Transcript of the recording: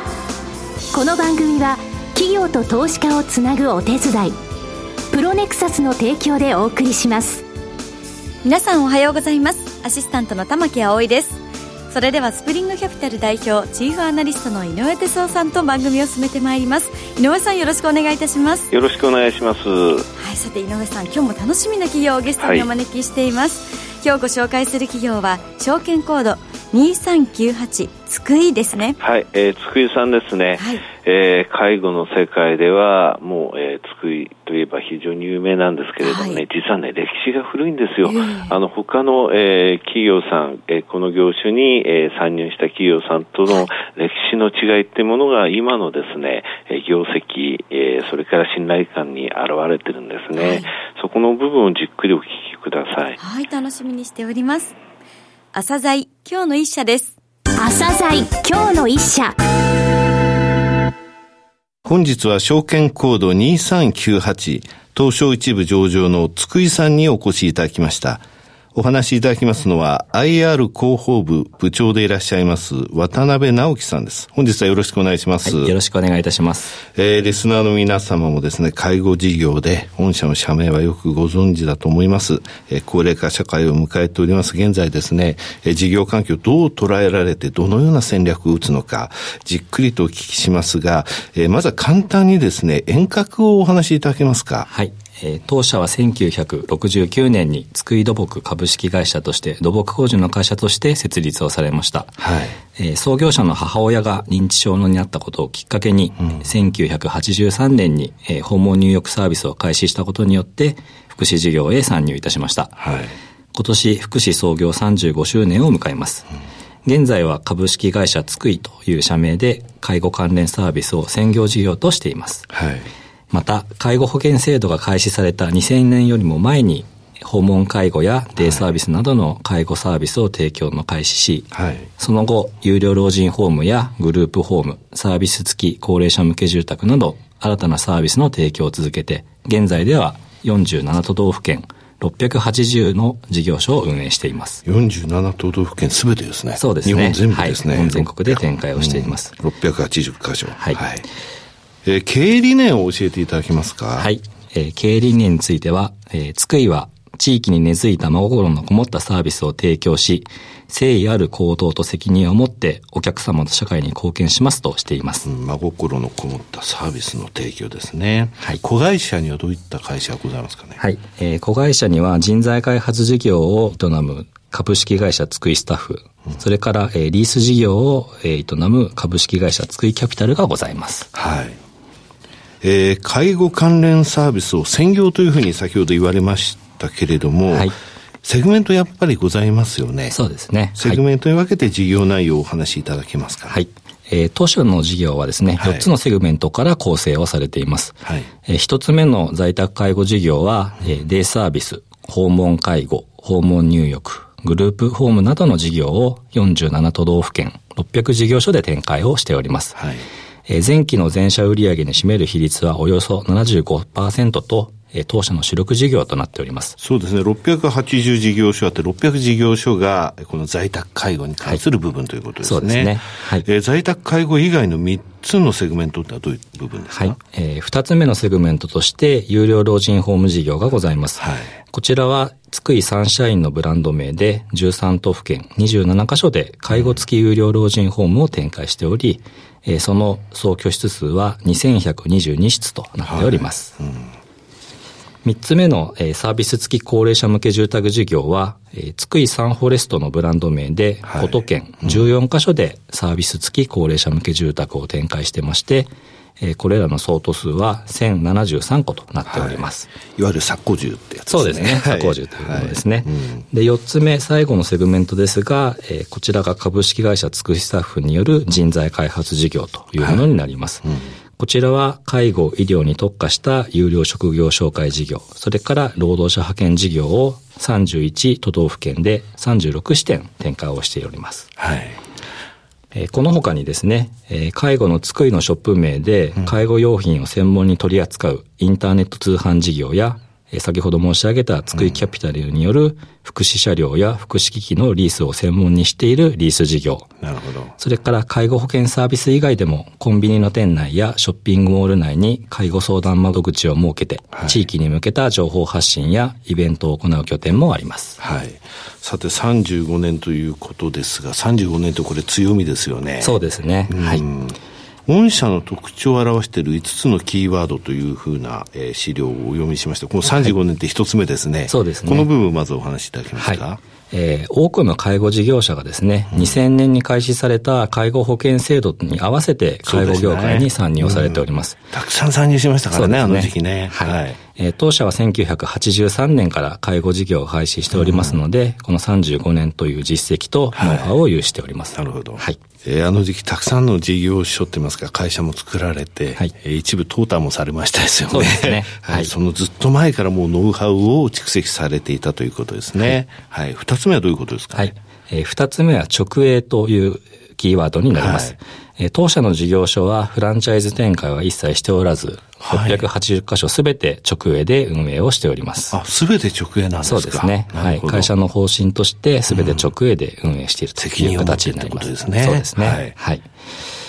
この番組は企業と投資家をつなぐお手伝いプロネクサスの提供でお送りします。皆さんおはようございます。アシスタントの玉木葵です。それではスプリングキャピタル代表チーフアナリストの井上哲夫さんと番組を進めてまいります。井上さんよろしくお願いいたします。よろしくお願いします。はいさて井上さん今日も楽しみな企業をゲストにお招きしています、はい、今日ご紹介する企業は証券コード2398津久井ですね。はい、えー、津久井さんですね、はい、えー、介護の世界ではもう、えー、津久井といえば非常に有名なんですけれどもね、はい、実はね歴史が古いんですよ、えー、あの他の、えー、企業さん、えー、この業種に、えー、参入した企業さんとの歴史の違いってものが今のですね、えー、業績、えー、それから信頼感に現れてるんですね、はい、そこの部分をじっくりお聞きください。はい楽しみにしております。朝鮮今日の一社です。朝鮮今日の一社。本日は証券コード2398東証一部上場の津久井さんにお越しいただきました。お話しいただきますのは、IR 広報部部長でいらっしゃいます、渡辺直樹さんです。本日はよろしくお願いします。はい、よろしくお願いいたします。えー、リスナーの皆様もですね、介護事業で、御社の社名はよくご存知だと思います。えー、高齢化社会を迎えております。現在ですね、えー、事業環境どう捉えられて、どのような戦略を打つのか、じっくりとお聞きしますが、えー、まずは簡単にですね、遠隔をお話しいただけますか？はい。えー、当社は1969年に津久井土木株式会社として土木工事の会社として設立をされました、はい。えー、創業者の母親が認知症になったことをきっかけに、うん、1983年に、えー、訪問入浴サービスを開始したことによって福祉事業へ参入いたしました、はい、今年福祉創業35周年を迎えます、うん、現在は株式会社津久井という社名で介護関連サービスを専業事業としています、はいまた、介護保険制度が開始された2000年よりも前に、訪問介護やデイサービスなどの介護サービスを提供の開始し、はい、その後、有料老人ホームやグループホーム、サービス付き高齢者向け住宅など、新たなサービスの提供を続けて、現在では47都道府県、680の事業所を運営しています。47都道府県すべてですね。そうですね。日本全部ですね。はい、日本全国で展開をしています。うん、680箇所。はい、はいえー、経営理念を教えていただけますか？はい。えー、経営理念については、えー、津久井は地域に根付いた真心のこもったサービスを提供し、誠意ある行動と責任を持ってお客様と社会に貢献しますとしています。真心のこもったサービスの提供ですね。はい。子会社にはどういった会社がございますかね？はい。えー、子会社には人材開発事業を営む株式会社津久井スタッフ、うん、それから、えー、リース事業を、えー、営む株式会社津久井キャピタルがございます。はい。えー、介護関連サービスを専業というふうに先ほど言われましたけれども、はい、セグメントやっぱりございますよね。そうですね。セグメントに分けて事業内容をお話しいただけますか？はい。えー、当初の事業はですね、4つのセグメントから構成をされています。はい。えー、1つ目の在宅介護事業は、えー、デイサービス、訪問介護、訪問入浴、グループホームなどの事業を47都道府県、600事業所で展開をしております。はい。え前期の全社売上に占める比率はおよそ75%と、え当社の主力事業となっております。そうですね。680事業所あって、600事業所が、この在宅介護に関する部分ということですね。はい、そうですね。はい。えー、在宅介護以外の3つのセグメントってはどういう部分ですか？はい。えー、2つ目のセグメントとして、有料老人ホーム事業がございます。はい。こちらは、津久井サンシャインのブランド名で、13都府県27カ所で介護付き有料老人ホームを展開しており、えー、その総居室数は2122室となっております。はい。うん、3つ目の、えー、サービス付き高齢者向け住宅事業は、えー、津久井サンフォレストのブランド名で、はい、古都県14カ所でサービス付き高齢者向け住宅を展開してまして、えー、これらの相当数は1073個となっております。はい、いわゆる作工住ってやつですね。そうですね。作工住というものですね。はいうん、で、4つ目、最後のセグメントですが、えー、こちらが株式会社つくしスタッフによる人材開発事業というものになります。はいうんこちらは介護、医療に特化した有料職業紹介事業、それから労働者派遣事業を31都道府県で36支店展開をしております。はい。えー、この他にですね、えー、介護の作りのショップ名で、介護用品を専門に取り扱うインターネット通販事業や、先ほど申し上げた津久井キャピタルによる福祉車両や福祉機器のリースを専門にしているリース事業。なるほど。それから介護保険サービス以外でもコンビニの店内やショッピングモール内に介護相談窓口を設けて、はい、地域に向けた情報発信やイベントを行う拠点もあります。はい。さて35年ということですが、35年とこれ強みですよね。そうですね。はい。御社の特徴を表している5つのキーワードというふうな、えー、資料をお読みしました。この35年って1つ目ですね。はい、そうですね。この部分まずお話しいただけますか？はいえー、多くの介護事業者がですね、うん、2000年に開始された介護保険制度に合わせて介護業界に参入をされております。すねうん、たくさん参入しましたからね、ねあの時期ね。はい。はい、えー、当社は1983年から介護事業を開始しておりますので、うん、この35年という実績とノウハウを有しております。はい、なるほど。はい。えー、あの時期たくさんの事業所ってますか会社も作られて、はい、えー、一部淘汰もされましたですよね。そうですね。はい、そのずっと前からもうノウハウを蓄積されていたということですね。はい。二、はい、つ目はどういうことですか、ね、はい。えー、二つ目は直営というキーワードになります。はいえ当社の事業所はフランチャイズ展開は一切しておらず、680箇所すべて直営で運営をしております。あ、すべて直営なんですか？そうですね。はい。会社の方針としてすべて直営で運営しているという形になります。うん、ですね。そうですね。はい。はい